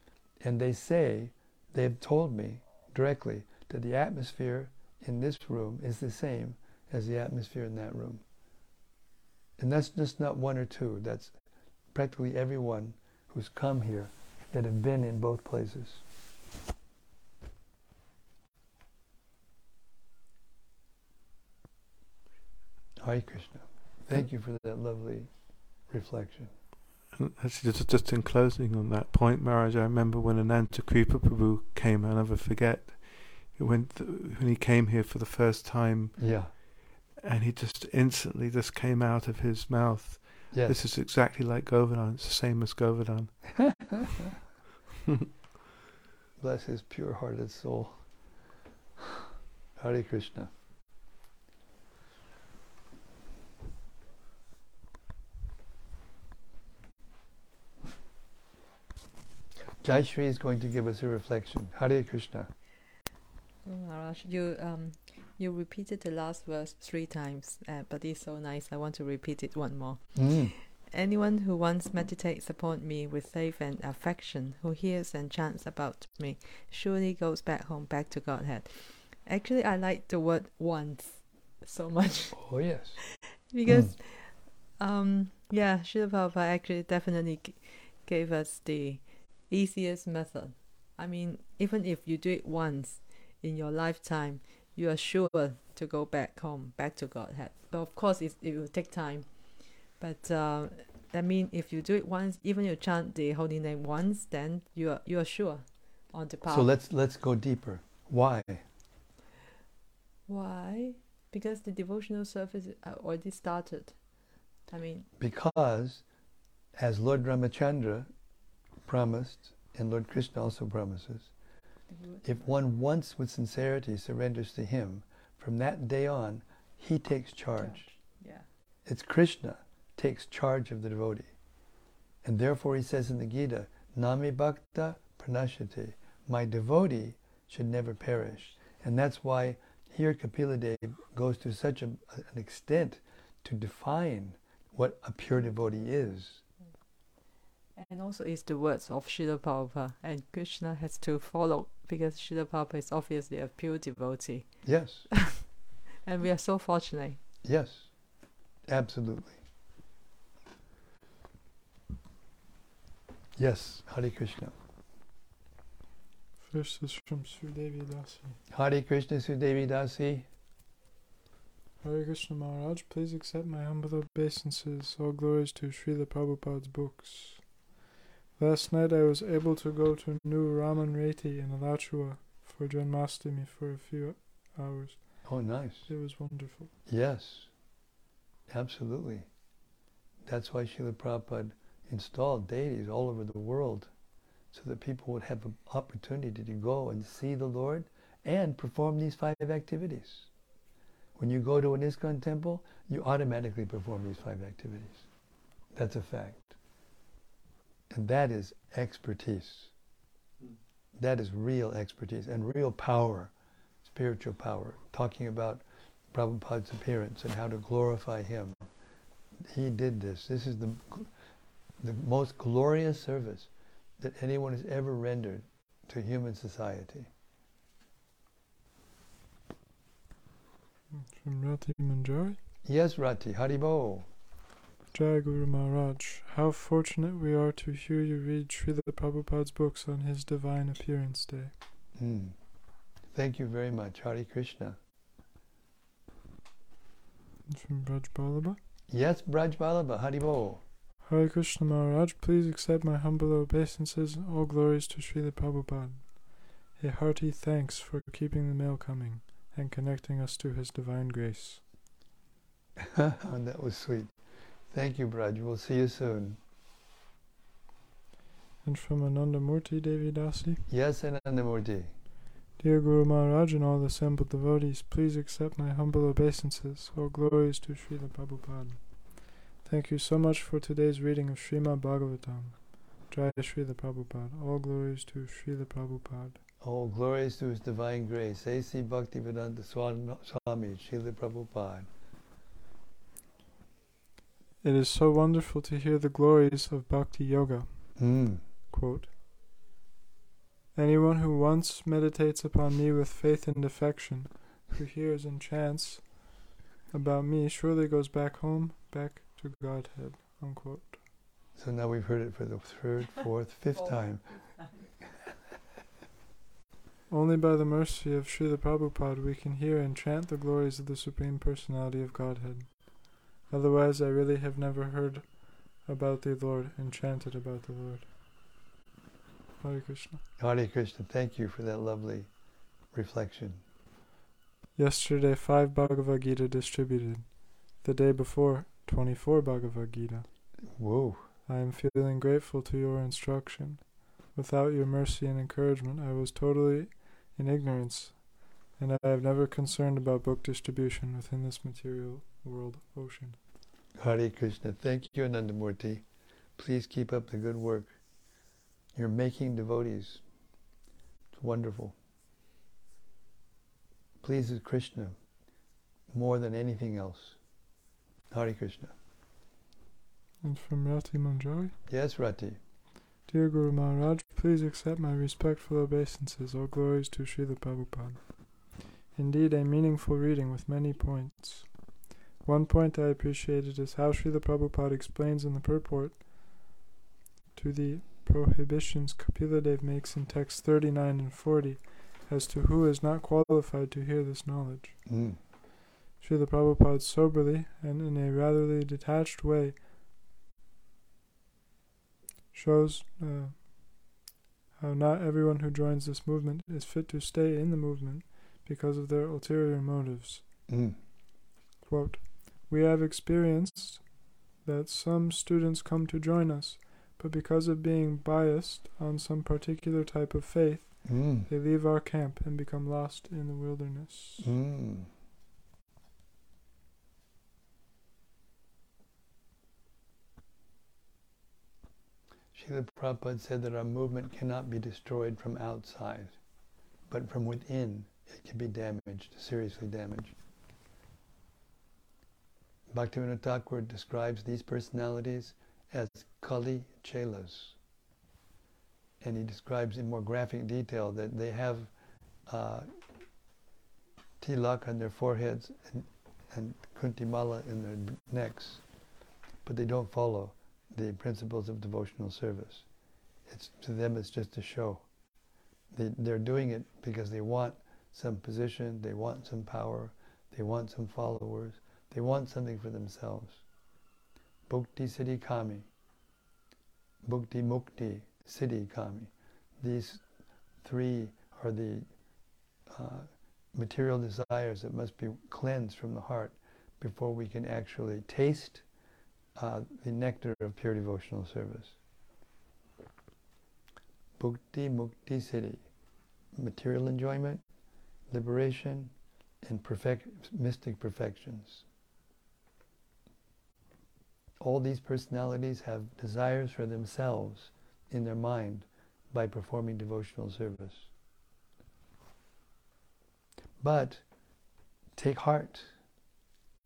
And they say, they've told me directly that the atmosphere in this room is the same as the atmosphere in that room. And that's just not one or two, that's practically everyone who's come here that have been in both places. Hare Krishna. Thank you for that lovely reflection. And actually, just, just in closing on that point, Maharaj, I remember when Ananta Kripa Prabhu came, I'll never forget, when, th- when he came here for the first time, Yeah. and he just instantly just came out of his mouth. Yes. This is exactly like Govardhan. It's the same as Govardhan. Bless his pure hearted soul. Hare Krishna. Jayashri is going to give us a reflection. Hare Krishna. Oh, Maharaj, you um, you repeated the last verse three times, uh, but it's so nice. I want to repeat it one more. Mm. Anyone who once meditates upon me with faith and affection, who hears and chants about me, surely goes back home, back to Godhead. Actually, I like the word once so much Oh, yes. because, um, yeah, Srila Prabhupada actually definitely g- gave us the easiest method. I mean, even if you do it once in your lifetime, you are sure to go back home, back to Godhead. But of course, it, it will take time. But uh, that means if you do it once, even you chant the holy name once, then you are you are sure on the path. So let's let's go deeper. Why? Why? Because the devotional service uh, already started. I mean, Because, as Lord Ramachandra promised, and Lord Krishna also promises, if one once with sincerity surrenders to him, from that day on, he takes charge. yeah. It's Krishna takes charge of the devotee. And therefore he says in the Gita, Nami Bhakta Pranashati, my devotee should never perish. And that's why here Kapila Dev goes to such a, an extent to define what a pure devotee is. And also it's the words of Srila Prabhupada and Krishna has to follow because Srila Prabhupada is obviously a pure devotee. Yes, And we are so fortunate. yes, absolutely. Yes, Hare Krishna. First is from Sudevi Dasi. Hare Krishna Sudevi Dasi. Hare Krishna Maharaj, please accept my humble obeisances. All glories to Srila Prabhupada's books. Last night I was able to go to New Raman Reti in Alachua for Janmastami for a few hours. Oh, nice. It was wonderful. Yes, absolutely. That's why Srila Prabhupada installed deities all over the world so that people would have an opportunity to go and see the Lord and perform these five activities. When you go to an ISKCON temple, you automatically perform these five activities. That's a fact. And that is expertise. That is real expertise and real power, spiritual power. Talking about Prabhupada's appearance and how to glorify him. He did this. This is the, the most glorious service that anyone has ever rendered to human society. From Rati Manjari. Yes, Rati, Haribo. Jai Guru Maharaj, how fortunate we are to hear you read Srila Prabhupada's books on his Divine Appearance Day. Mm. Thank you very much, Hari Krishna. And From Braj Balaba. Yes, Braj Balaba, Haribo. Hare Krishna Maharaj, please accept my humble obeisances. All glories to Srila Prabhupada. A hearty thanks for keeping the mail coming and connecting us to his divine grace. And that was sweet. Thank you, Braj. We'll see you soon. And from Anandamurti Devi Dasi. Yes, Anandamurti. Dear Guru Maharaj and all assembled devotees, please accept my humble obeisances. All glories to Srila Prabhupada. Thank you so much for today's reading of Srimad Bhagavatam. Jai Srila Prabhupada. All glories to Srila Prabhupada. All glories to His divine grace. A.C. Bhaktivedanta Swami, Srila Prabhupada. It is so wonderful to hear the glories of Bhakti Yoga. Mm. Quote, Anyone who once meditates upon me with faith and affection, who hears and chants about me, surely goes back home, back to Godhead. Unquote. So now we've heard it for the third, fourth, fifth time. Only by the mercy of Srila Prabhupada we can hear and chant the glories of the Supreme Personality of Godhead. Otherwise, I really have never heard about the Lord and chanted about the Lord. Hare Krishna. Hare Krishna, thank you for that lovely reflection. Yesterday, five Bhagavad Gita distributed. The day before, 24 Bhagavad Gita. Whoa. I am feeling grateful to your instruction. Without your mercy and encouragement, I was totally in ignorance, and I have never concerned about book distribution within this material world ocean. Hare Krishna. Thank you, Anandamurti. Please keep up the good work. You're making devotees. It's wonderful. Pleases Krishna more than anything else. Hare Krishna. And from Rati Manjari. Yes, Rati. Dear Guru Maharaj, please accept my respectful obeisances. All glories to Srila Prabhupada. Indeed, a meaningful reading with many points. One point I appreciated is how Srila Prabhupada explains in the purport to the prohibitions Kapila Dev makes in texts 39 and 40 as to who is not qualified to hear this knowledge. Mm. Srila Prabhupada soberly and in a ratherly detached way shows uh, how not everyone who joins this movement is fit to stay in the movement because of their ulterior motives. Mm. Quote, We have experienced that some students come to join us but because of being biased on some particular type of faith, mm. they leave our camp and become lost in the wilderness. Mm. Srila Prabhupada said that our movement cannot be destroyed from outside, but from within it can be damaged, seriously damaged. Bhaktivinoda Thakur describes these personalities as Kali Chelas. And he describes in more graphic detail that they have uh, tilak on their foreheads and, and kanthimala in their necks, but they don't follow the principles of devotional service. It's to them it's just a show. They, they're doing it because they want some position, they want some power, they want some followers, they want something for themselves. Bhukti Siddhi Kami, Bhukti Mukti Siddhi Kami. These three are the uh, material desires that must be cleansed from the heart before we can actually taste uh, the nectar of pure devotional service. Bhukti Mukti Siddhi, material enjoyment, liberation, and perfect, mystic perfections all these personalities have desires for themselves in their mind by performing devotional service. But take heart.